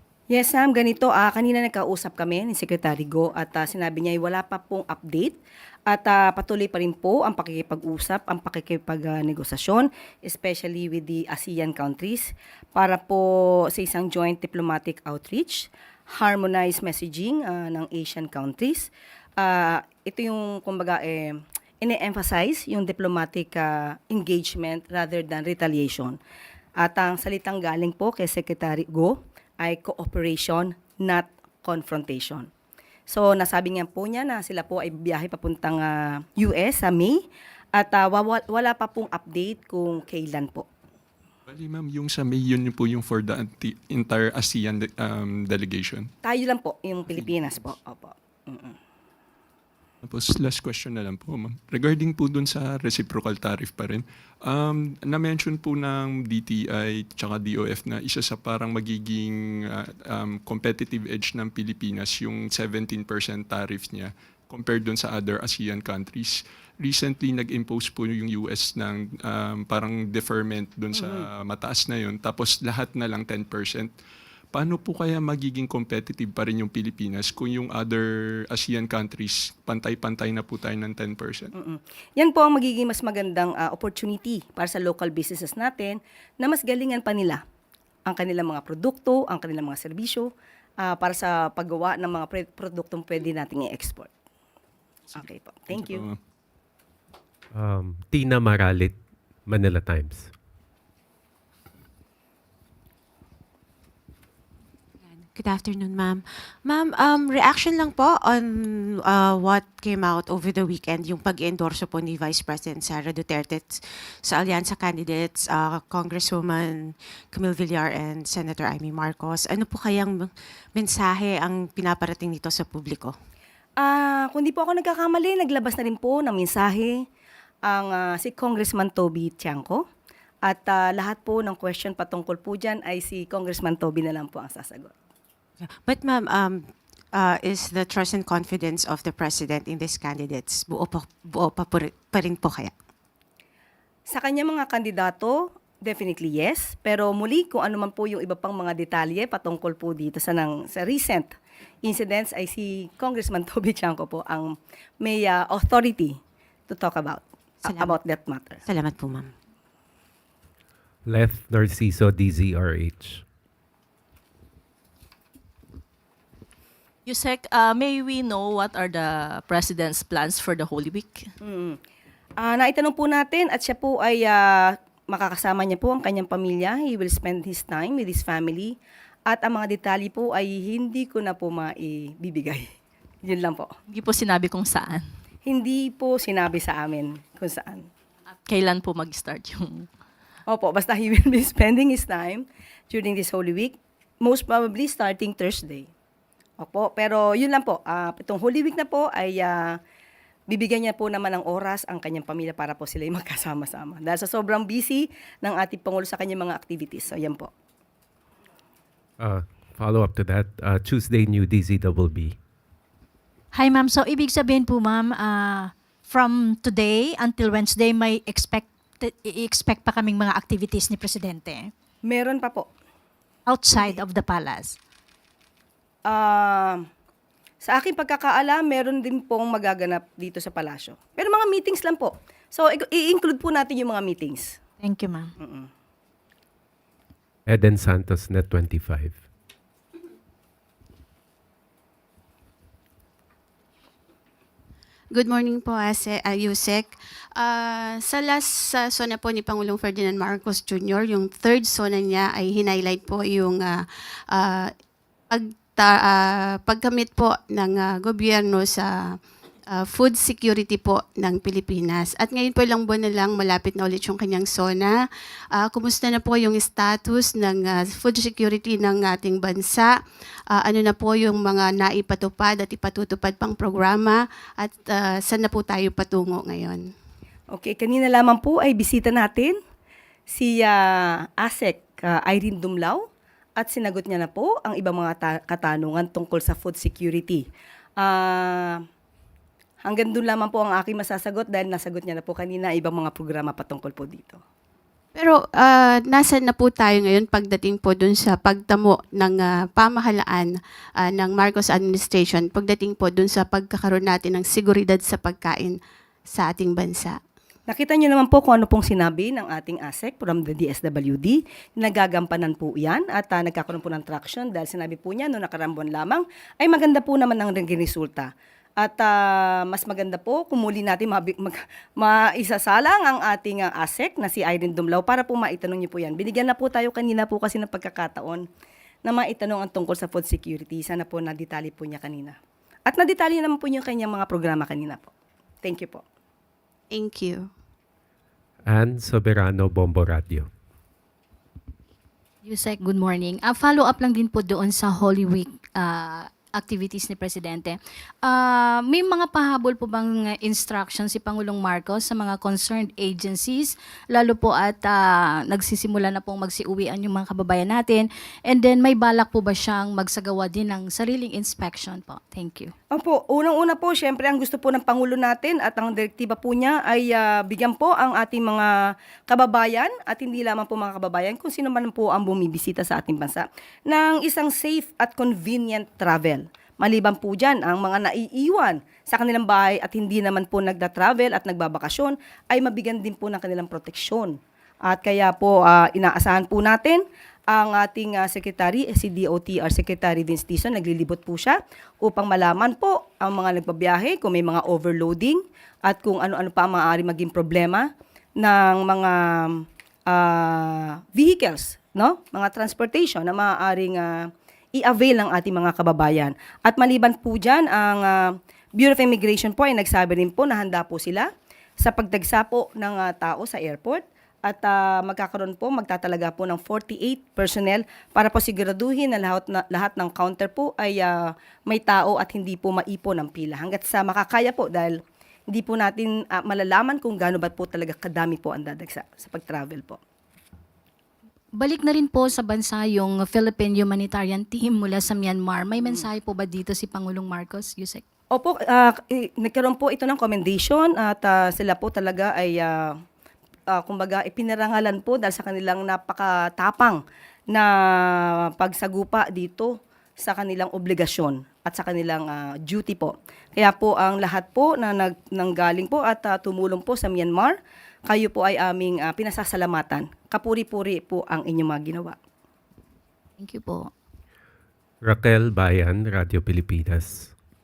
Yes, Sam, ganito. ah kanina nagkausap kami ni Secretary Go at ah, sinabi niya ay wala pa pong update at ah, patuloy pa rin po ang pakikipag-usap, ang pakikipag-negosasyon, especially with the ASEAN countries para po sa isang joint diplomatic outreach, harmonized messaging ah, ng Asian countries. Ah, ito yung, kumbaga, eh, ine-emphasize yung diplomatic ah, engagement rather than retaliation. At ang salitang galing po kay Secretary Go ay cooperation, not confrontation. So nasabi nga po niya na sila po ay biyahe papuntang ah, US sa May at wawa- wala pa pong update kung kailan po. Bali, ma'am, yung sa May, yun po yung for the entire ASEAN um, delegation. Tayo lang po, yung Pilipinas po. Opo. Mm-mm. Tapos last question na lang po, ma'am. Regarding po dun sa reciprocal tariff pa rin, um, na-mention po ng DTI tsaka DOF na isa sa parang magiging uh, um, competitive edge ng Pilipinas yung 17% tariff niya compared dun sa other ASEAN countries. Recently, nag-impose po yung US ng um, parang deferment dun sa mataas na yun. Tapos lahat na lang 10%. Paano po kaya magiging competitive pa rin yung Pilipinas kung yung other ASEAN countries, pantay-pantay na po tayo ng 10%? Mm-mm. Yan po ang magiging mas magandang ah, opportunity para sa local businesses natin na mas galingan pa nila ang kanilang mga produkto, ang kanilang mga serbisyo ah, para sa paggawa ng mga pre- produktong pwede nating i-export. Okay po. Thank you. Um, Tina Maralit, Manila Times. Good afternoon, ma'am. Ma'am, um, reaction lang po on uh, what came out over the weekend, yung pag-endorso po ni Vice President Sara Duterte sa alyansa candidates, uh, Congresswoman Camille Villar and Senator Amy Marcos. Ano po kayang mensahe ang pinaparating nito sa publiko? Ah, kung di po ako nagkakamali, naglabas na rin po ng mensahe ang ah, si Congressman Toby Tiangco. At ah, lahat po ng question patungkol po dyan ay si Congressman Toby na lang po ang sasagot. But ma'am, um, uh, is the trust and confidence of the President in these candidates buo pa, buo pa, po pa rin po kaya? Sa kanya mga kandidato, definitely yes. Pero muli, kung ano man po yung iba pang mga detalye patungkol po dito sa, nang, sa recent incidents ay si Congressman Toby Tiangco po ang may ah, authority to talk about Salamat. about that matter. Salamat po, ma'am. Leth Narciso, DZRH. Yusek, uh, may we know what are the President's plans for the Holy Week? Mm. Ah, naitanong po natin at siya po ay ah, makakasama niya po ang kanyang pamilya. He will spend his time with his family. At ang mga detalye po ay hindi ko na po maibibigay. Yun lang po. Hindi po sinabi kung saan. Hindi po sinabi sa amin kung saan. At kailan po mag-start yung... Opo, basta he will be spending his time during this Holy Week. Most probably starting Thursday. Opo, pero yun lang po. ah, itong Holy Week na po ay ah, bibigyan niya po naman ng oras ang kanyang pamilya para po sila magkasama-sama. Dahil sa sobrang busy ng ating Pangulo sa kanyang mga activities. So, yan po. Uh, follow up to that, uh, Tuesday, New DZWB. Hi ma'am, so ibig sabihin po ma'am, ah, from today until Wednesday may expect i-expect pa kaming mga activities ni Presidente Meron pa po. outside of the palace. Ah, sa aking pagkakaalam, meron din pong magaganap dito sa palasyo. Pero mga meetings lang po. So, i-include po natin yung mga meetings. Thank you, ma'am. Eden Santos, Net 25. Good morning po, Ase, uh, Yusek. Ah, sa last sa sona po ni Pangulong Ferdinand Marcos Jr., yung third sona niya ay hinighlight po yung ah, ah, pag, pagkamit po ng ah, gobyerno sa ah, food security po ng Pilipinas. At ngayon po ilang buwan na lang, malapit na ulit yung kanyang sona. Ah, kumusta na po yung status ng ah, food security ng ating bansa? Ah, ano na po yung mga naipatupad at ipatutupad pang programa? At ah, saan na po tayo patungo ngayon? Okay, kanina lamang po ay bisita natin si ah, ASEC ah, Irene Dumlao at sinagot niya na po ang ibang mga ta- katanungan tungkol sa food security. Ah, hanggang doon lamang po ang aking masasagot dahil nasagot niya na po kanina ibang mga programa patungkol po dito. Pero ah, nasan na po tayo ngayon pagdating po dun sa pagtamo ng ah, pamahalaan ah, ng Marcos administration, pagdating po dun sa pagkakaroon natin ng seguridad sa pagkain sa ating bansa? Nakita niyo naman po kung ano pong sinabi ng ating ASEC from the DSWD. Nagagampanan po yan at ah, nagkakaroon po ng traction dahil sinabi po niya noong nakarambon lamang ay maganda po naman ang naging resulta. At ah, mas maganda po kung muli natin mabi- mag, maisasalang ang ating ah, ASEC na si Irene Dumlao para po maitanong niyo po yan. Binigyan na po tayo kanina po kasi ng pagkakataon na maitanong ang tungkol sa food security. Sana po nadetali po niya kanina. At nadetali naman po yung kanyang mga programa kanina po. Thank you po. Thank you. Ann Soberano, Bombo Radio. Yusek, good morning. Ah, follow up lang din po doon sa Holy Week ah, activities ni Presidente. Ah, may mga pahabol po bang ah, instructions si Pangulong Marcos sa mga concerned agencies, lalo po at ah, nagsisimula na pong magsiuwian yung mga kababayan natin, and then may balak po ba siyang magsagawa din ng sariling inspection po? Thank you. Opo, unang-una po, syempre ang gusto po ng Pangulo natin at ang direktiba po niya ay ah, bigyan po ang ating mga kababayan at hindi lamang po mga kababayan kung sino man po ang bumibisita sa ating bansa ng isang safe at convenient travel. Maliban po dyan, ang mga naiiwan sa kanilang bahay at hindi naman po nagda-travel at nagbabakasyon ay mabigyan din po ng kanilang proteksyon. At kaya po ah, inaasahan po natin ang ating ah, secretary, eh, si DOTR Secretary Vince Dizon, naglilibot po siya upang malaman po ang mga nagbabiyahe kung may mga overloading at kung ano-ano pa maaari maging problema ng mga ah, vehicles, no? Mga transportation na maaaring ah, i-avail ng ating mga kababayan. At maliban po dyan, ang ah, Bureau of Immigration po ay nagsabi rin po na handa po sila sa pagdagsa po ng ah, tao sa airport at ah, magkakaroon po, magtatalaga po ng 48 personnel para po siguraduhin na lahat, na, lahat ng counter po ay ah, may tao at hindi po maipon ang pila. Hanggat sa makakaya po dahil hindi po natin ah, malalaman kung gaano ba po talaga kadami po ang dadagsa sa pag-travel po. Balik na rin po sa bansa yung Philippine Humanitarian Team mula sa Myanmar. May mensahe po ba dito si Pangulong Marcos, Yusek? Opo, eh, nagkaroon po ito ng commendation at ah, sila po talaga ay ah, ah, kumbaga ipinarangalan po dahil sa kanilang napakatapang na pagsagupa dito sa kanilang obligasyon at sa kanilang ah, duty po. Kaya po ang lahat po na nag, nanggaling po at ah, tumulong po sa Myanmar, kayo po ay aming ah, pinasasalamatan. Kapuri-puri po ang inyong mga ginawa. Thank you po. Raquel Bayan, Radio Pilipinas.